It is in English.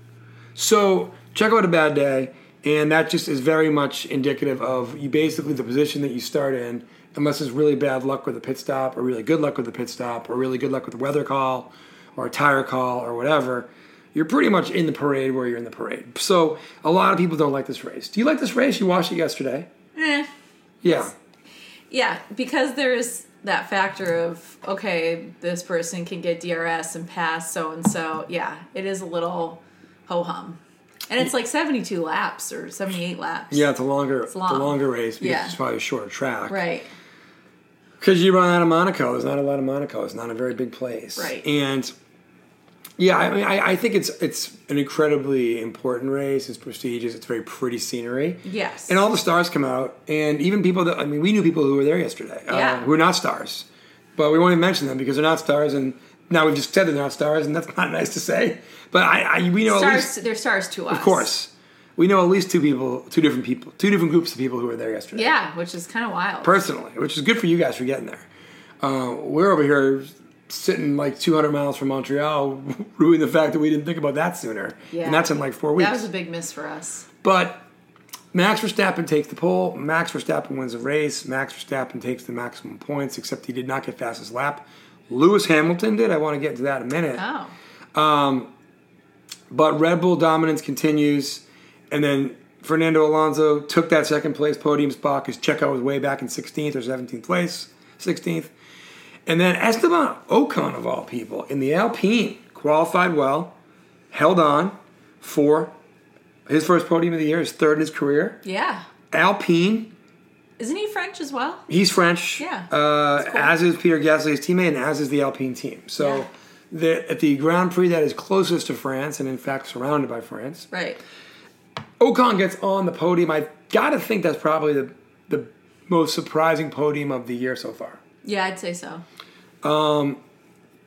So check out a bad day, and that just is very much indicative of you basically the position that you start in, unless it's really bad luck with a pit stop, or really good luck with a pit stop, or really good luck with a weather call, or a tire call, or whatever. You're pretty much in the parade where you're in the parade. So a lot of people don't like this race. Do you like this race? You watched it yesterday. Eh. Yeah. Yeah, because there is that factor of okay, this person can get DRS and pass so and so. Yeah, it is a little ho hum, and it's like seventy-two laps or seventy-eight laps. Yeah, it's a longer, it's long. a longer race because Yeah. it's probably a shorter track. right. Because you run out of Monaco. There's not a lot of Monaco. It's not a very big place. Right. And yeah, I mean, I, I think it's it's an incredibly important race. It's prestigious. It's very pretty scenery. Yes. And all the stars come out, and even people that I mean, we knew people who were there yesterday Yeah. uh, who are not stars, but we won't even mention them because they're not stars. And now we've just said that they're not stars, and that's not nice to say. But I, I we know at stars, least, they're stars to us, of course, we know at least two people, two different people, two different groups of people who were there yesterday Yeah, which is kind of wild. personally, which is good for you guys for getting there. Uh, we're over here sitting like 200 miles from Montreal, ruining the fact that we didn't think about that sooner. Yeah. And that's in like four weeks. that was a big miss for us. but Max Verstappen takes the pole. Max Verstappen wins the race. Max Verstappen takes the maximum points, except he did not get fastest lap. Lewis Hamilton did. I want to get to that in a minute. Oh, But Red Bull dominance continues, and then Fernando Alonso took that second place podium spot because Checo was way back in 16th or 17th place, 16th. And then Esteban Ocon, of all people, in the Alpine, qualified well, held on for his first podium of the year, his third in his career. yeah. Alpine, Isn't he French as well? he's French, Yeah, uh, cool. as is Peter Gasly's teammate, and as is the Alpine team. So Yeah. the, at the Grand Prix that is closest to France, and in fact surrounded by France, Right. Ocon gets on the podium. I gotta think that's probably the the most surprising podium of the year so far. Yeah, I'd say so. A